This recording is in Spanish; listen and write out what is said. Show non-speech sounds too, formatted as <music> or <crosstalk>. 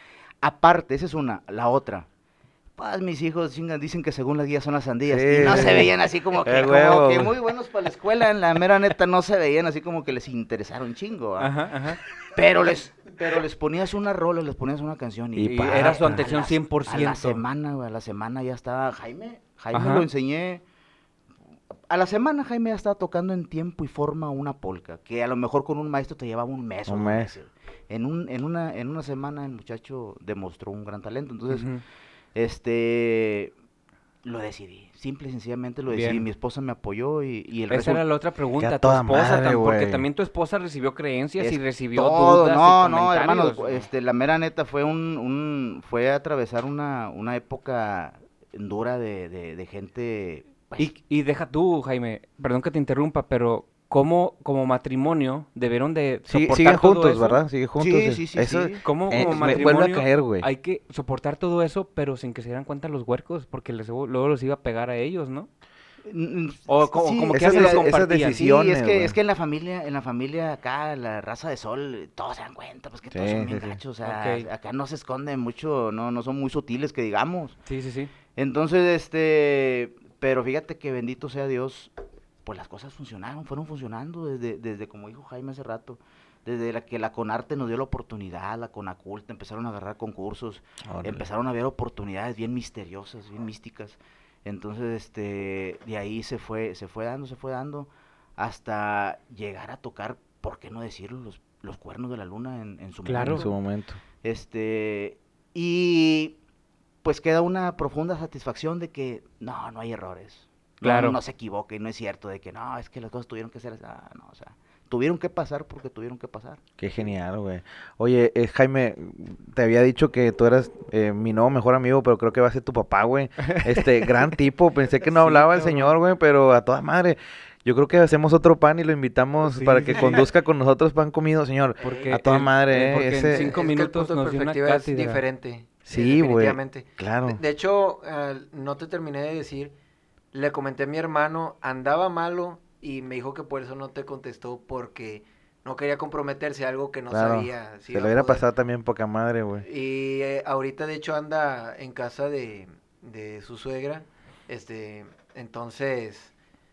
Aparte, esa es una. La otra. Pues mis hijos chingan, dicen que según las guías son las sandías. Sí, y no se veían así como <laughs> que, Eh, como que muy buenos para la escuela. En la mera neta no se veían así como que les interesaron chingo. ¿va? Ajá, ajá. Pero les pero les ponías una rola, les ponías una canción. Y, era su atención a la- 100%. A la semana, güey, a la semana ya estaba Jaime. Jaime Ajá. lo enseñé. A la semana Jaime ya estaba tocando en tiempo y forma una polca, que a lo mejor con un maestro te llevaba un mes. Un mes. En, un, en, una, en una semana el muchacho demostró un gran talento. Entonces. Este, lo decidí. Simple y sencillamente lo decidí. Bien. Mi esposa me apoyó y, y el Esa era la otra pregunta, tu esposa, madre, porque también tu esposa recibió creencias y recibió todo, dudas no, y no, hermano, este, la mera neta fue un, un fue atravesar una, una época dura de, de, de gente, pues, Y, y deja tú, Jaime, perdón que te interrumpa, pero ¿cómo como matrimonio debieron de Sí, soportar siguen todo juntos, eso? ¿verdad? Siguen juntos. Sí, sí, sí, Eso, sí. ¿Cómo Eh, como me vuelve a matrimonio caer, güey. hay que soportar todo eso, pero sin que se dieran cuenta los huercos, porque les, luego los iba a pegar a ellos, ¿no? Mm, O co- como que esas se lo de- esas compartían. Sí, decisiones, es que, es que en la familia, en la familia acá, la raza de sol, todos se dan cuenta, pues que todos Sí, son bien sí, sí. gachos, o sea, Ok. acá no se esconden mucho, no, no son muy sutiles que digamos. Sí, sí, sí. Entonces, este, pero fíjate que bendito sea Dios, pues las cosas funcionaron, fueron funcionando desde, desde como dijo Jaime hace rato, desde la que la Conarte nos dio la oportunidad, la Conaculta, empezaron a agarrar concursos, Órale. empezaron a haber oportunidades bien misteriosas, bien místicas. Entonces, este, de ahí se fue, se fue dando, se fue dando, hasta llegar a tocar, ¿por qué no decirlo? Los, los cuernos de la luna en, en su Claro. En su momento. este, y pues queda una profunda satisfacción de que no, no hay errores. No, Claro. No, se equivoque, no es cierto de que no, es que las cosas tuvieron que ser así. Ah, no, o sea, tuvieron que pasar porque tuvieron que pasar. Qué genial, güey. Oye, eh, Jaime, te había dicho que tú eras eh, mi nuevo mejor amigo, pero creo que va a ser tu papá, güey. <laughs> Este, gran tipo. Pensé que no Sí, hablaba el señor, güey, pero a toda madre. Yo creo que hacemos otro pan y lo invitamos Sí, para que sí. conduzca con nosotros pan comido, señor. Porque A toda el- madre, porque eh, ese- en cinco Es que el minutos punto de una perspectiva es diferente. Sí, güey. definitivamente. Claro. De, de hecho, no te terminé de decir Le comenté a mi hermano, andaba malo y me dijo que por eso no te contestó porque no quería comprometerse a algo que no Claro, sabía. si Se hubiera poder. pasado también poca madre, güey. Y eh, ahorita de hecho anda en casa de, de su suegra. Este, entonces